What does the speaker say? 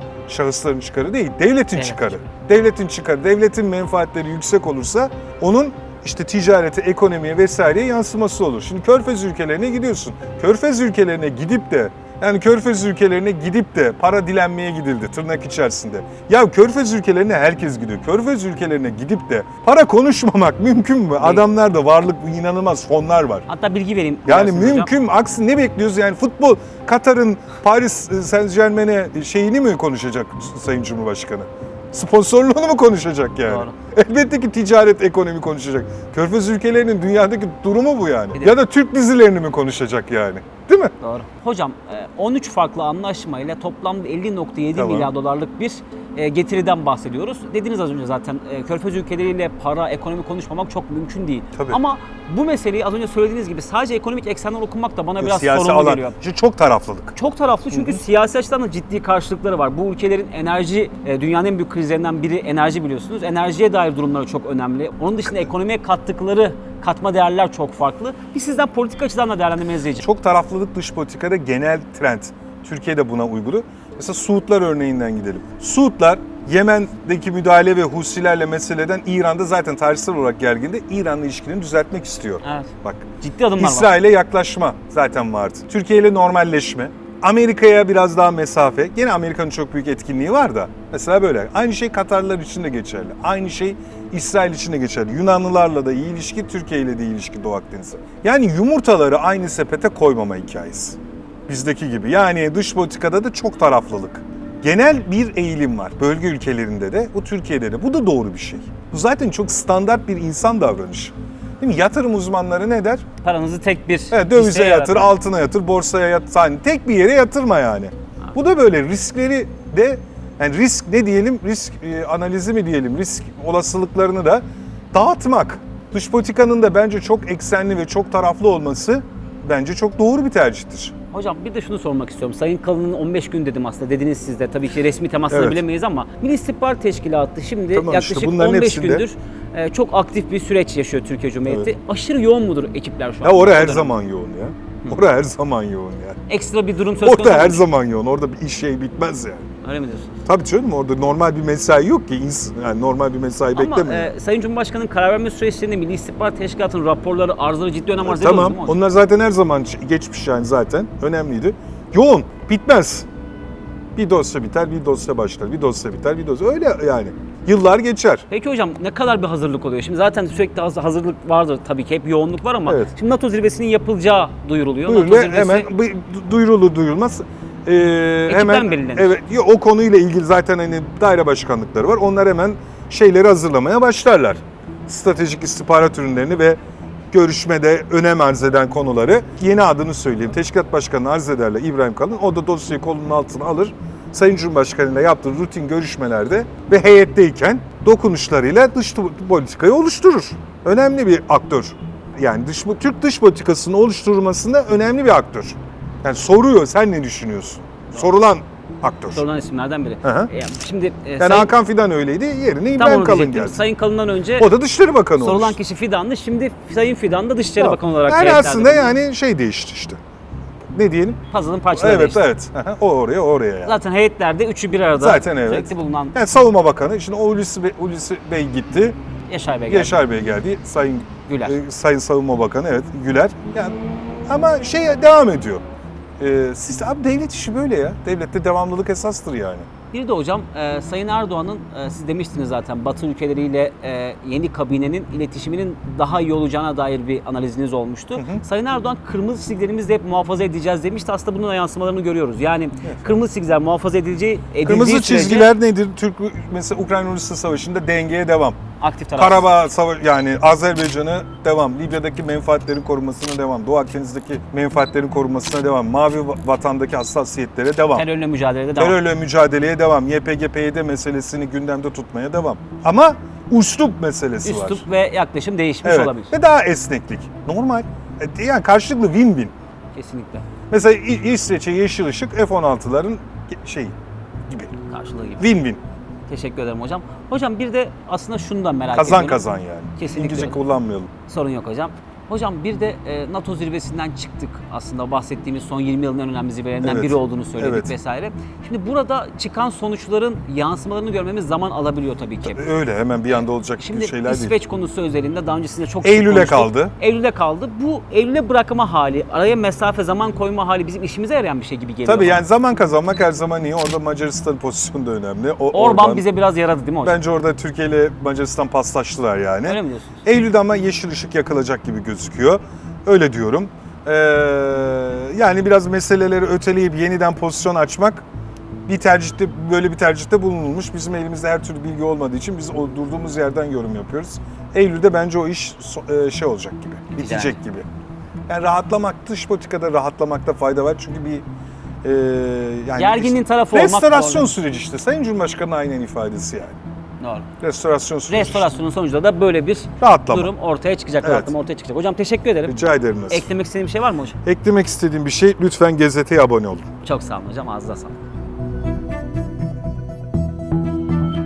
Şahısların çıkarı değil, devletin Evet. çıkarı. Devletin çıkarı, devletin menfaatleri yüksek olursa onun işte ticarete, ekonomiye vesaireye yansıması olur. Şimdi Körfez ülkelerine gidiyorsun. Körfez ülkelerine gidip de Yani Körfez ülkelerine gidip de para dilenmeye gidildi tırnak içerisinde. Ya Körfez ülkelerine herkes gidiyor. Körfez ülkelerine gidip de para konuşmamak mümkün mü? Adamlarda varlık inanılmaz fonlar var. Hatta bilgi vereyim. Yani dilerseniz hocam. mümkün. Aksi ne bekliyoruz yani futbol Katar'ın Paris e, Saint Germain'e şeyini mi konuşacak Sayın Cumhurbaşkanı? Sponsorluğunu mu konuşacak yani? Doğru. Elbette ki ticaret, ekonomi konuşacak. Körfez ülkelerinin dünyadaki durumu bu yani. Bir de- Ya da Türk dizilerini mi konuşacak yani? Değil mi? Doğru. Hocam e, 13 farklı anlaşmayla toplamda 50.7 Tamam. milyar dolarlık bir e, getiriden bahsediyoruz. Dediniz az önce zaten e, Körfez ülkeleriyle para, ekonomi konuşmamak çok mümkün değil. Tabii. Ama bu meseleyi az önce söylediğiniz gibi sadece ekonomik eksenden okumak da bana biraz Siyasi sorunlu alan. geliyor. İşte çok taraflılık. Çok taraflı çünkü siyasi açıdan da ciddi karşılıkları var. Bu ülkelerin enerji, e, dünyanın en büyük krizlerinden biri enerji biliyorsunuz. Enerjiye dair durumları çok önemli. Onun dışında ekonomiye kattıkları katma değerler çok farklı. Biz sizden politik açıdan da değerlendirmenizi diyeceğim. Çok taraflılık dış politikada genel trend. Türkiye'de buna uygulu. Mesela Suudlar örneğinden gidelim. Suudlar Yemen'deki müdahale ve Husilerle meseleden İran'da zaten tarihsel olarak gerginde İran'la ilişkilerini düzeltmek istiyor. Evet. Bak Ciddi adımlar var. İsrail'e yaklaşma zaten vardı. Türkiye ile normalleşme. Amerika'ya biraz daha mesafe. Gene Amerika'nın çok büyük etkinliği var da. Mesela böyle. Aynı şey Katarlılar için de geçerli. Aynı şey İsrail için de geçerli. Yunanlılarla da iyi ilişki, Türkiye ile de iyi ilişki Doğu Akdeniz'e. Yani yumurtaları aynı sepete koymama hikayesi. Bizdeki gibi. Yani dış politikada da çok taraflılık. Genel bir eğilim var. Bölge ülkelerinde de, bu Türkiye'de de. Bu da doğru bir şey. Bu zaten çok standart bir insan davranışı. Değil mi? Yatırım uzmanları ne der? Paranızı tek bir Evet, dövize yatır, yaratın. altına yatır, borsaya yatır. Hani tek bir yere yatırma yani. Bu da böyle riskleri de yani risk ne diyelim? Risk e, analizi mi diyelim? Risk olasılıklarını da dağıtmak. Dış politikanın da bence çok eksenli ve çok taraflı olması bence çok doğru bir tercihtir. Hocam bir de şunu sormak istiyorum. Sayın Kalın'ın 15 gün dedim aslında. Dediniz siz de. Tabii ki resmi temasını Evet. bilemeyiz ama Milli İstihbarat Teşkilatı şimdi Tamam işte yaklaşık bunların 15 hepsinde- gündür e, çok aktif bir süreç yaşıyor Türkiye Cumhuriyeti. Aşırı yoğun mudur ekipler şu an? Ya orada her zaman yoğun ya. Orada her zaman yoğun ya. Ekstra bir durum söz konusu Orada her zaman yoğun. Orada bir iş şey bitmez yani. Öyle mi diyorsunuz? Tabii canım orada normal bir mesai yok ki. İns- Yani normal bir mesai Ama beklemiyor. e, Sayın Cumhurbaşkanı'nın karar verme süreçlerinde Milli İstihbarat Teşkilatı'nın raporları, arızaları ciddi önem arz ediyor Tamam. değil mi hocam? Onlar zaten her zaman geçmiş yani zaten. Önemliydi. Yoğun. Bitmez. Bir dosya biter, bir dosya başlar. Bir dosya biter, bir dosya. Öyle yani. Yıllar geçer. Peki hocam ne kadar bir hazırlık oluyor? Şimdi zaten sürekli haz- hazırlık vardır tabii ki hep yoğunluk var ama Evet. şimdi NATO zirvesinin yapılacağı duyuruluyor. Duyurulu, NATO zirvesi hemen bu- duyurulu Ee, hemen belirlenir. evet yo, o konuyla ilgili zaten hani daire başkanlıkları var. Onlar hemen şeyleri hazırlamaya başlarlar. Stratejik istihbarat ürünlerini ve görüşmede önem arz eden konuları yeni adını söyleyeyim. Teşkilat Başkanı arz ederler İbrahim Kalın. O da dosyayı kolunun altına alır. Sayın Cumhurbaşkanı ile yaptığı rutin görüşmelerde ve heyetteyken dokunuşlarıyla dış politikayı oluşturur. Önemli bir aktör. Yani dış, Türk dış politikasını oluşturmasında önemli bir aktör. Yani soruyor sen ne düşünüyorsun? Sorulan aktör. sorulan isimlerden biri. Hı hı. E, şimdi e, Yani Sayın, Hakan Fidan öyleydi. Yerine tam İbrahim onu Kalın diyecektim. geldi. Sayın Kalın'dan önce O da Dışişleri Bakanı sorulan olmuş. kişi Fidan'dı. Şimdi Sayın Fidan da Dışişleri Tamam. Bakanı olarak Yani kayıtlarda aslında bulunuyor. yani şey değişti işte. Ne diyelim? puzzle'ın parçaları Evet değişti. evet. Hı. O oraya o oraya yani. Zaten heyetlerde üçü bir arada Zaten evet. sürekli bulunan Yani Savunma Bakanı, şimdi o Hulusi Bey, Hulusi Bey gitti, Yaşar Bey geldi. Yaşar Bey geldi, Sayın Güler. e, Sayın Savunma Bakanı evet Güler. Yani ama şey devam ediyor. Ee, siz abi devlet işi böyle ya. Devlette devamlılık esastır yani. Bir de hocam e, Sayın Erdoğan'ın e, siz demiştiniz zaten Batı ülkeleriyle e, yeni kabinenin iletişiminin daha iyi olacağına dair bir analiziniz olmuştu. Sayın Erdoğan kırmızı çizgilerimizi de hep muhafaza edeceğiz demişti. Aslında bunun yansımalarını görüyoruz. Yani kırmızı çizgiler muhafaza edileceği edildiği Kırmızı sürece çizgiler nedir? Türk mesela Ukrayna-Rusya savaşında dengeye devam. aktif taraf. Karabağ savaş yani Azerbaycan'ı devam. Libya'daki menfaatlerin korunmasına devam. Doğu Akdeniz'deki menfaatlerin korunmasına devam. Mavi va- vatandaki hassasiyetlere devam. Terörle mücadelede devam. Terörle mücadeleye devam. YPG, PYD meselesini gündemde tutmaya devam. Ama üslup meselesi var. Üslup ve yaklaşım değişmiş Evet. olabilir. Ve daha esneklik. Normal. E, Yani karşılıklı win-win. Kesinlikle. Mesela İsveç'e yeşil ışık F-16'ların şeyi gibi. Karşılığı gibi. Win-win. Teşekkür ederim hocam. Hocam bir de aslında şunu da merak Kazan ediyorum. kazan yani. Kesinlikle İngilizce kullanmayalım. Sorun yok hocam. Hocam bir de e, NATO zirvesinden çıktık aslında bahsettiğimiz son 20 yılın en önemli zirvelerinden Evet. biri olduğunu söyledik Evet. vesaire. Şimdi burada çıkan sonuçların yansımalarını görmemiz zaman alabiliyor tabii ki. Öyle hemen bir anda olacak Şimdi şeyler İsveç değil. konusu özelinde daha öncesinde çok sık Eylül'e kaldı. Eylül'e kaldı. Bu Eylül'e bırakma hali, araya mesafe zaman koyma hali bizim işimize yarayan bir şey gibi geliyor. Tabii bana. yani zaman kazanmak her zaman iyi. Orada Macaristan pozisyonu da önemli. O, Orban oradan- bize biraz yaradı değil mi hocam? Bence orada Türkiye ile Macaristan paslaştılar yani. Öyle mi diyorsunuz? Eylül'de ama yeşil ışık yakılacak gibi gözüküyor. Öyle diyorum. Ee, yani biraz meseleleri öteleyip yeniden pozisyon açmak bir tercihte böyle bir tercihte bulunulmuş. Bizim elimizde her türlü bilgi olmadığı için biz o durduğumuz yerden yorum yapıyoruz. Eylül'de bence o iş e, şey olacak gibi, bitecek gibi. Yani rahatlamak, dış politikada rahatlamakta fayda var çünkü bir e, yani Gerginliğin tarafı olmak restorasyon süreci işte. Sayın Cumhurbaşkanı aynen ifadesi yani. Doğru. Restorasyon süreci. Restorasyonun sonucunda da böyle bir Rahatlama. durum ortaya çıkacak. Evet. Rahatlama ortaya çıkacak. Hocam teşekkür ederim. Rica ederim. Nasip. Eklemek istediğim bir şey var mı hocam? Eklemek istediğim bir şey lütfen gazeteye abone olun. Çok sağ olun hocam. Ağzınıza sağlık.